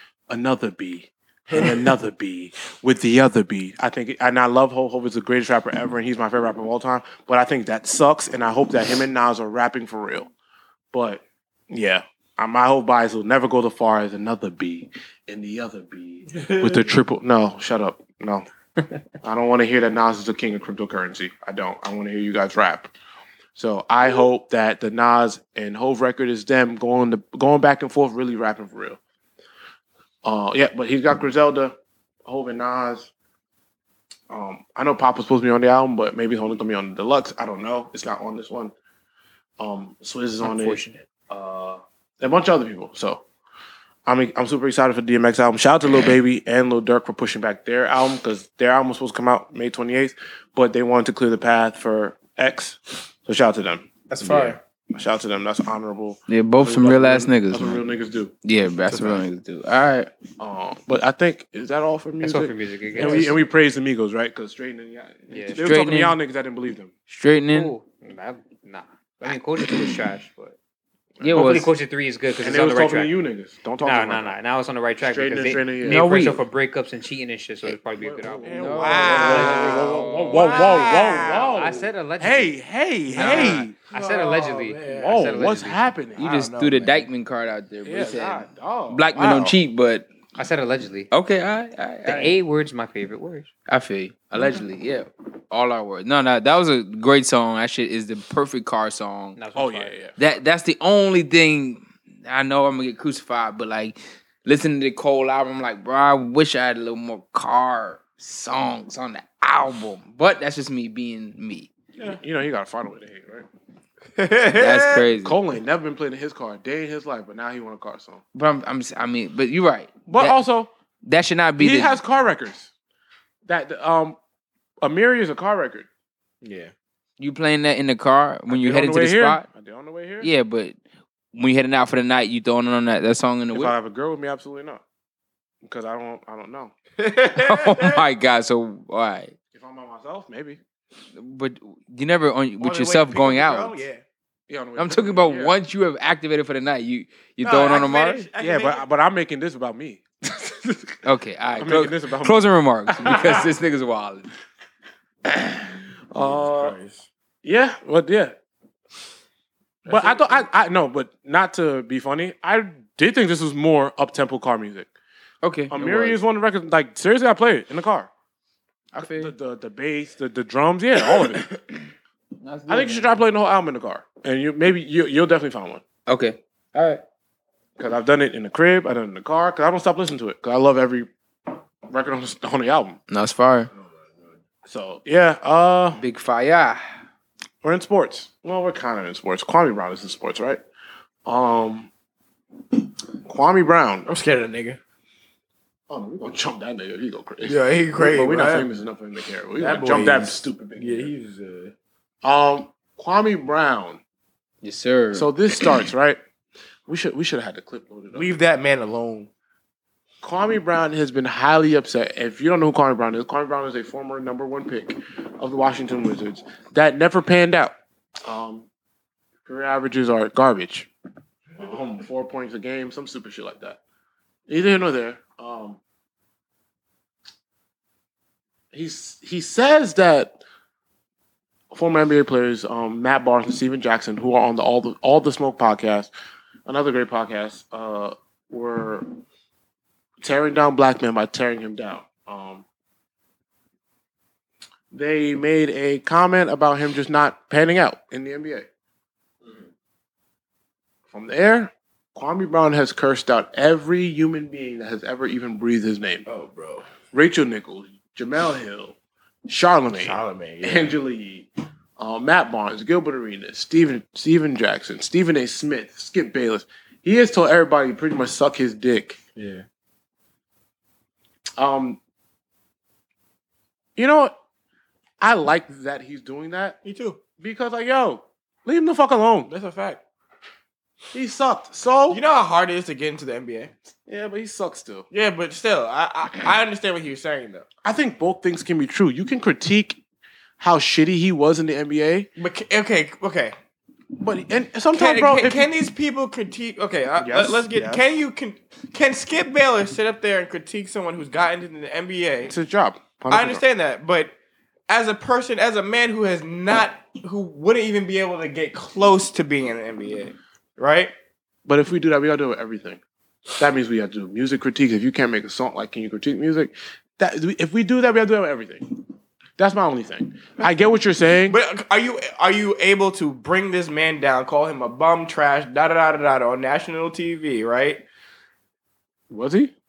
another B and another B with the other B. I think, and I love Ho Ho is the greatest rapper ever, and he's my favorite rapper of all time. But I think that sucks, and I hope that him and Nas are rapping for real. But yeah, I- my whole bias will never go as far as another B and the other B with the triple. No, shut up. No, I don't want to hear that Nas is the king of cryptocurrency. I don't. I want to hear you guys rap. So I hope that the Nas and Hove record is them going to going back and forth, really rapping for real. Uh, yeah, but he's got Griselda, Hove and Nas. Um, I know Papa's supposed to be on the album, but maybe it's only gonna be on the deluxe. I don't know. It's not on this one. Um, Swizz is it. on it. Unfortunate. Uh, a bunch of other people. So, I'm I'm super excited for DMX album. Shout out to Lil Baby and Lil Durk for pushing back their album because their album was supposed to come out May 28th, but they wanted to clear the path for X. So shout out to them. That's fire. Shout out to them. That's honorable. They're both some real ass niggas. That's what man. real niggas do. yeah, that's some real niggas do. All right. Um, but I think is that all for music. That's all for music. I guess. And we and we praise the Migos, right? Because straightening, yeah, they were Yeah, talking to Straightening. y'all niggas. I didn't believe them. Straightening. Ooh, nah, nah. I mean, Culture 2 was trash, but Yeah, it hopefully was. Culture 3 is good And because it's they on was the right talking to track. you niggas. Don't talk Nah, to nah, nah. Now it's on the right track Straightening, because they, straightening, yeah. they No, fresh we- off of breakups and cheating and shit, so it's probably a good album. Wow. No. Whoa, whoa, whoa, whoa, whoa. I said allegedly. Hey, hey, Nah, hey. I Oh, said allegedly. I Whoa, said Oh, what's allegedly. happening? You I just don't know, threw the man. Dykeman card out there. But Yeah, you said, God, dog. black men Wow. don't cheat, but I said allegedly. okay, all right, all right. all The right. A word's my favorite word. I feel you. Allegedly, yeah. All our words. No, no, that was a great song. That shit is the perfect car song. That was Oh my yeah, favorite. yeah. That that's the only thing I know I'm gonna get crucified, but like listening to the Cole album, I'm like, bro, I wish I had a little more car songs on the album. But that's just me being me. Yeah, You know, he got to find a way to hate, right? That's crazy. Cole ain't never been playing in his car a day in his life, but now he want a car song. But I'm, I'm si mean, but you're right. But that, also, that should not be he the has car records. That um, Amiri is a car record. you playing that in the car when I you're did on headed to way the here. spot. I did on the way here. Yeah, but when you're heading out for the night, you throwing on that, that song in the If whip. I have a girl with me, absolutely not. Because I don't, I don't know. oh my god! So all right, If I'm by myself, maybe. but you never on On with the way yourself to going pick up out. the girl? Yeah. Yeah, on the way I'm to- talking about yeah. once you have activated for the night, you you No, throwing I on a can mark. finish. I can Yeah, finish. but but I'm making this about me. Okay, all right. I'm Clo- making this about me. closing remarks because this nigga's wild. Uh, yeah, but yeah. But I thought I, I no, but not to be funny, I did think this was more up tempo car music. Okay, it Amiri was. is one of the records. Like seriously, I play it in the car. I feel The you. the, the bass, the, the drums, yeah, all of it. I think you should try playing the whole album in the car, and you maybe you you'll definitely find one. Okay, Because I've done it in the crib, I've done it in the car. Because I don't stop listening to it. Because I love every record on the, on the album. no, it's fire. So yeah, uh, Big fire. We're in sports. Well, we're kind of in sports. Kwame Brown is in sports, right? Um, Kwame Brown. I'm scared of that nigga. Oh, we're gonna jump that nigga. He go crazy. Yeah, he crazy. but we're not bro. famous enough for him to care. We're That gonna boy jump that is- stupid nigga. Yeah, he's uh, Um, Kwame Brown. Yes, sir. So this starts right. We should we should have had the clip loaded up. leave that man alone. Kwame Brown has been highly upset. If you don't know who Kwame Brown is, Kwame Brown is a former number one pick of the Washington Wizards that never panned out. Um, career averages are garbage. Um, four points a game, some stupid shit like that. Neither here nor there. Um, he's he says that former NBA players um, Matt Barnes and Steven Jackson, who are on the all the all the smoke podcast, another great podcast, uh, were tearing down black men by tearing him down. Um, they made a comment about him just not panning out in the NBA. From there, Kwame Brown has cursed out every human being that has ever even breathed his name. Oh, bro. Rachel Nichols, Jamel Hill, Charlemagne, Charlamagne. Yeah. Angela Yee, uh, Matt Barnes, Gilbert Arenas, Steven, Steven Jackson, Stephen A. Smith, Skip Bayless. He has told everybody to pretty much suck his dick. yeah. Um, you know, what? I like that he's doing that Me too. because, like, yo, leave him the fuck alone. That's a fact. He sucked. So You know how hard it is to get into the NBA. yeah, but he sucks still. Yeah, but still, I I, I understand what he was saying though. I think both things can be true. You can critique how shitty he was in the NBA, But c- okay, okay. but and sometimes, Can, bro, can, if can these people critique? Okay, uh, Yes, let, us get. yes. Can you can can Skip Baylor sit up there and critique someone who's gotten into the it's NBA? his job. I understand that, but as a person, as a man who has not, who wouldn't even be able to get close to being in the NBA, right? But if we do that, we gotta do it with everything. That means we have to do music critiques. If you can't make a song, like can you critique music? That if we do that, we have to do that with everything. That's my only thing. I get what you're saying. But are you are you able to bring this man down, call him a bum, trash, da da da da da on national TV, right? was he?